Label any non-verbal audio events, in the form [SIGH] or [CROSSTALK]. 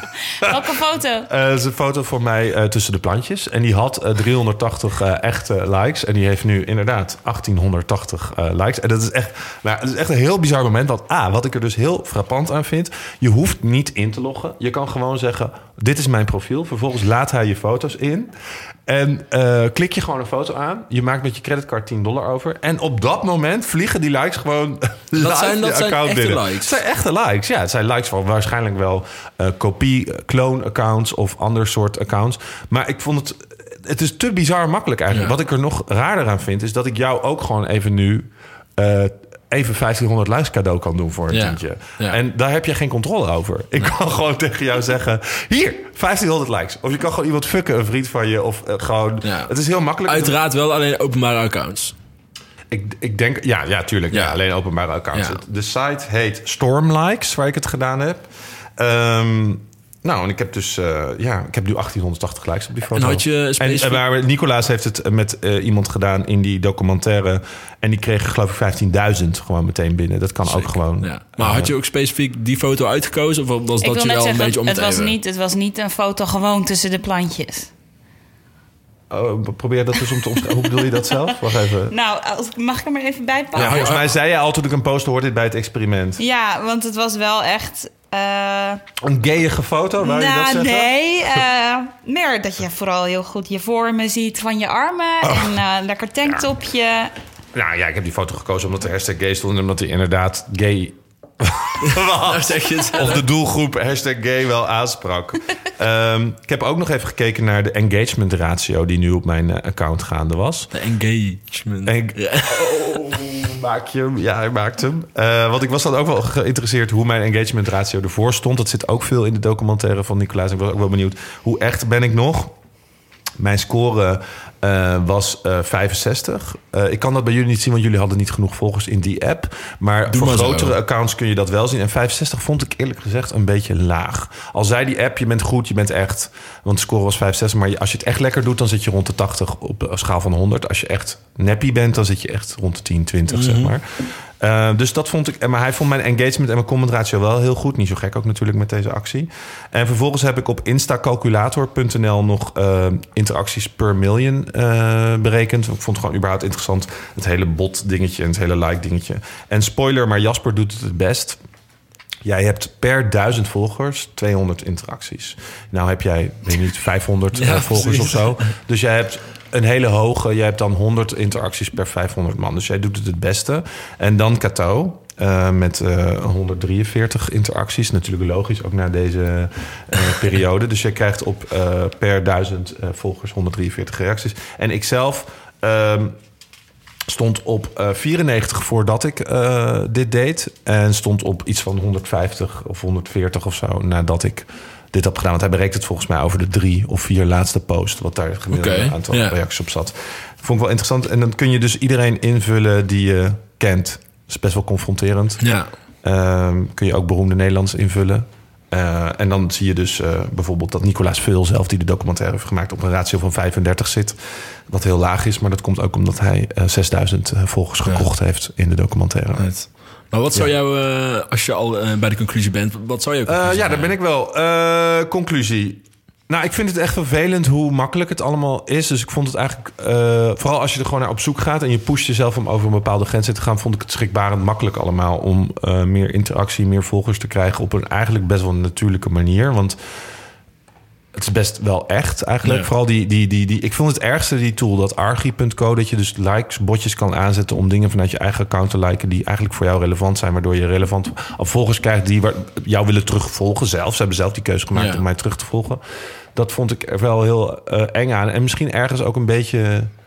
Welke foto? eh, het is een foto voor mij eh, tussen de plantjes. En die had eh, 380 eh, echte likes. En die heeft nu inderdaad 1880 eh, likes. En dat is, echt, nou, het is echt een heel bizar moment. Want A, wat ik er dus heel frappant aan vind... je hoeft niet in te loggen. Je kan gewoon zeggen, dit is mijn profiel. Vervolgens laat hij je foto's in. En eh, klik je gewoon een foto aan. Je maakt met je creditcard 10 dollar over. En op dat moment vliegen die likes gewoon [LAUGHS] live zijn- dat je zijn account echte binnen. likes. Het zijn echte likes. Ja, het zijn likes van waarschijnlijk wel eh kopie, eh, clone accounts of ander soort accounts. Maar ik vond het, het is te bizar makkelijk eigenlijk. Ja. Wat ik er nog raarder aan vind, is dat ik jou ook gewoon even nu even 1500 likes cadeau kan doen voor een Ja. tientje. Ja. En daar heb je geen controle over. Ik kan gewoon tegen jou zeggen, hier, 1500 likes. Of je kan gewoon iemand fucken, een vriend van je. Of eh, gewoon, Ja. het is heel makkelijk. Uiteraard wel alleen openbare accounts. Ik, ik denk, ja, ja tuurlijk. Ja. Alleen openbare accounts. De site heet Stormlikes, waar ik het gedaan heb. Ehm, nou, en ik heb dus, eh, ja, ik heb nu 1880 likes op die foto. En had je En, specifiek... en waar Nicolaas heeft het met eh, iemand gedaan in die documentaire. En die kreeg geloof ik 15.000 gewoon meteen binnen. Dat kan ook gewoon. Ja. Maar Eh, had je ook specifiek die foto uitgekozen? Of was Ik dat wil je net wel een zeggen, beetje om het te was, even? niet, het was niet een foto gewoon tussen de plantjes. oh, probeer dat dus om te omschrijven. Hoe bedoel je dat zelf? Wacht even. Nou, als, mag ik er maar even bij Ja, pakken? volgens mij zei je al toen ik een post hoorde dit bij het experiment. Ja, want het was wel echt... eh, Een gayige foto, wou je dat nou, zeggen? nee. [LAUGHS] eh, meer dat je vooral heel goed je vormen ziet van je armen. Oh. En eh, lekker tanktopje. Nou ja, ik heb die foto gekozen omdat de hashtag gay stond... en omdat hij inderdaad gay [LAUGHS] of de doelgroep hashtag gay wel aansprak. [LAUGHS] Ehm, ik heb ook nog even gekeken naar de engagement ratio... die nu op mijn account gaande was. De engagement. En-. Oh, maak je hem? Ja, hij maakt hem. Eh, want ik was dan ook wel geïnteresseerd hoe mijn engagement ratio ervoor stond. Dat zit ook veel in de documentaire van Nicolaas. Ik was ook wel benieuwd hoe echt ben ik nog. Mijn score eh, was eh, 65. Eh, ik kan dat bij jullie niet zien, want jullie hadden niet genoeg volgers in die app. Maar Doe voor maar zo. grotere accounts kun je dat wel zien. En 65 vond ik eerlijk gezegd een beetje laag. Al zei die app, je bent goed, je bent echt... Want de score was 65, maar als je het echt lekker doet... dan zit je rond de 80 op een schaal van 100. Als je echt nappy bent, dan zit je echt rond de 10, 20, zeg maar. Eh, dus dat vond ik... Maar hij vond mijn engagement en mijn comment ratio wel heel goed. Niet zo gek ook natuurlijk met deze actie. En vervolgens heb ik op instacalculator.nl nog eh, interacties per million eh, berekend. Ik vond het gewoon überhaupt interessant. Het hele bot dingetje en het hele like dingetje. En spoiler, maar Jasper doet het het best. Jij hebt per duizend volgers 200 interacties. Nou heb jij, weet niet, 500 Ja, eh, volgers precies. of zo. Dus jij hebt een hele hoge. Jij hebt dan 100 interacties per 500 man. Dus jij doet het het beste. En dan Kato. eh, met eh, 143 interacties. Natuurlijk logisch, ook na deze eh, [LAUGHS] periode. Dus je krijgt op eh, per duizend eh, volgers 143 reacties. En ikzelf ehm, stond op eh, 94 voordat ik eh, dit deed. En stond op iets van 150 of 140 of zo nadat ik dit heb gedaan. Want hij bereikt het volgens mij over de drie of vier laatste post. Wat daar het gemiddelde Oké, aantal ja. reacties op zat. Vond ik wel interessant. En dan kun je dus iedereen invullen die je kent. Dat is best wel confronterend. Ja. Ehm, kun je ook beroemde Nederlands invullen. Eh, en dan zie je dus eh, bijvoorbeeld dat Nicolaas Veul zelf, die de documentaire heeft gemaakt, op een ratio van 35 zit. Wat heel laag is, maar dat komt ook omdat hij eh, 6000 eh, volgers gekocht heeft in de documentaire. Right. Maar wat zou jou, eh, als je al eh, bij de conclusie bent, wat zou je Eh, ja, daar ben ik wel. Conclusie. Nou, ik vind het echt vervelend hoe makkelijk het allemaal is. Dus ik vond het eigenlijk... vooral als je er gewoon naar op zoek gaat... en je pusht jezelf om over een bepaalde grens te gaan... vond ik het schrikbarend makkelijk allemaal... om meer interactie, meer volgers te krijgen... op een eigenlijk best wel natuurlijke manier. Want het is best wel echt eigenlijk. Ja. Vooral die, die, die, die... Ik vond het ergste die tool, dat archi.co... dat je dus likes, botjes kan aanzetten... om dingen vanuit je eigen account te liken... die eigenlijk voor jou relevant zijn... waardoor je relevant volgers krijgt... die jou willen terugvolgen zelf. Ze hebben zelf die keuze gemaakt Ja. om mij terug te volgen. Dat vond ik er wel heel eh, eng aan. En misschien ergens ook een beetje